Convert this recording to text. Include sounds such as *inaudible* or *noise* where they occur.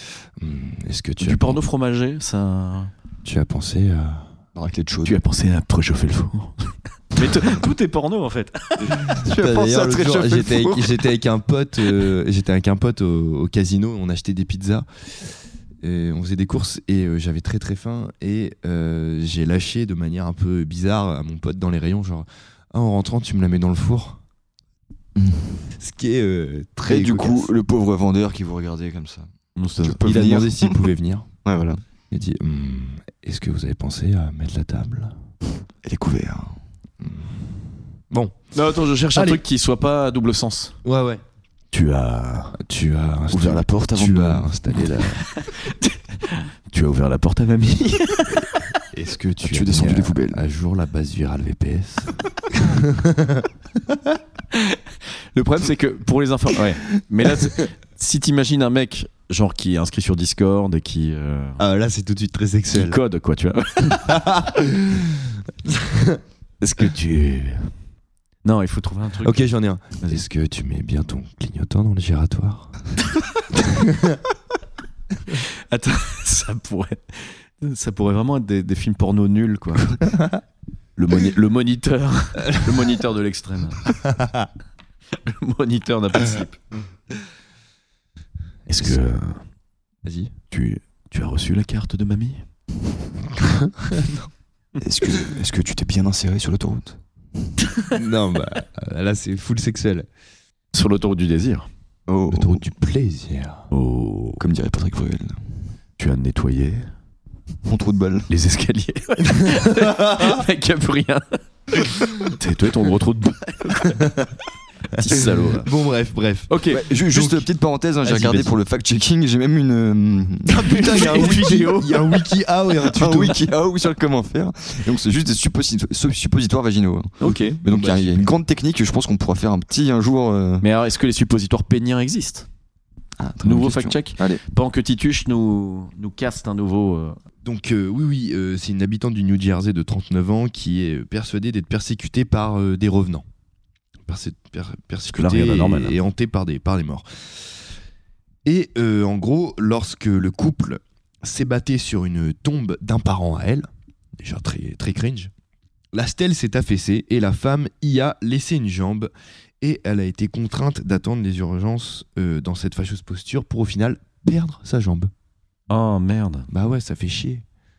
Hmm, Est-ce que tu Du as, porno fromager, ça. tu as pensé à... Dans la clé de chaude. Tu as pensé à préchauffer le four Mais t- tout est porno en fait. Tu as Putain, pensé D'ailleurs, à l'autre te jour, réchauffer le j'étais four avec, j'étais avec un pote, euh, j'étais avec un pote au, au casino. On achetait des pizzas, et on faisait des courses et euh, j'avais très très faim et euh, j'ai lâché de manière un peu bizarre à mon pote dans les rayons, genre Ah, en rentrant tu me la mets dans le four. Hmm. Ce qui est euh, très. Et du cocasse. coup, le pauvre vendeur qui vous regardait comme ça. Tu peux il a venir. demandé s'il *laughs* pouvait venir. Ouais, voilà. Il a dit Hum, Est-ce que vous avez pensé à mettre la table Elle est couverte. Bon, Non, attends, je cherche un Allez. truc qui soit pas à double sens. ouais ouais. Tu as, Tu as installé, Ouvert la porte avant tu de- as installé *laughs* la. tu as ouvert la porte à mamie. *laughs* Est-ce que tu, Tu as es descendu mis à- des poubelles. À jour la base virale VPS. *laughs* Le problème, c'est que pour les enfants, ouais. Mais là, c'est- si t'imagines un mec genre qui est inscrit sur Discord et qui, euh, Ah, là, c'est tout de suite très qui sexuel. code quoi, tu vois. *laughs* Est-ce que tu Non, il faut trouver un truc. Ok, j'en ai un. Vas-y. Est-ce que tu mets bien ton clignotant dans le giratoire Attends, *laughs* ça pourrait ça pourrait vraiment être des, des films porno nuls quoi. *laughs* Le, moni- le *laughs* moniteur, le moniteur de l'extrême. *laughs* Le moniteur n'a pas de slip. Est-ce que Vas-y. tu, tu as reçu la carte de mamie Est-ce que, est-ce que tu t'es bien inséré sur l'autoroute non, bah là, c'est full sexuel. Sur l'autoroute du désir. Oh, L'autoroute du plaisir. Oh, comme dirait Patrick Bruel. tu as nettoyé Mon trou de balle. les *laughs* escaliers. Le Mec, a plus rien. T'es toi ton gros trou de balle. *laughs* Petit salaud. là. Bon, bref, bref. Ok. Ouais, ju- juste petite parenthèse, hein, j'ai Vas-y, regardé vas-y. pour le fact-checking, j'ai même *laughs* une. euh, Ah putain, il y a un Une wiki, vidéo. il y a un wiki how et *laughs* un un tuto. wiki-how sur comment faire. Et Donc c'est juste des supposi- sup- suppositoires vaginaux. hein. Ok. Mais donc il y a- il y, a une grande technique, je pense qu'on pourra faire un petit un jour. euh, Mais alors, est-ce que les suppositoires péniens existent ah, très bonne Nouveau question. fact-check Allez. Pendant que Tituche nous, nous caste un nouveau. euh, Donc euh, oui, oui, euh, c'est une habitante du New Jersey de 39 ans qui est persuadée d'être persécutée par euh, des revenants. Persé- per- là, rien hein. persécutée d'anormal. et, et hantée par des, par des morts. Et euh, en gros, lorsque le couple s'ébattait sur une tombe d'un parent à elle, déjà très, très cringe, la stèle s'est affaissée et la femme y a laissé une jambe et elle a été contrainte d'attendre les urgences euh, dans cette fâcheuse posture pour au final perdre sa jambe. Oh merde. Bah ouais, ça fait chier.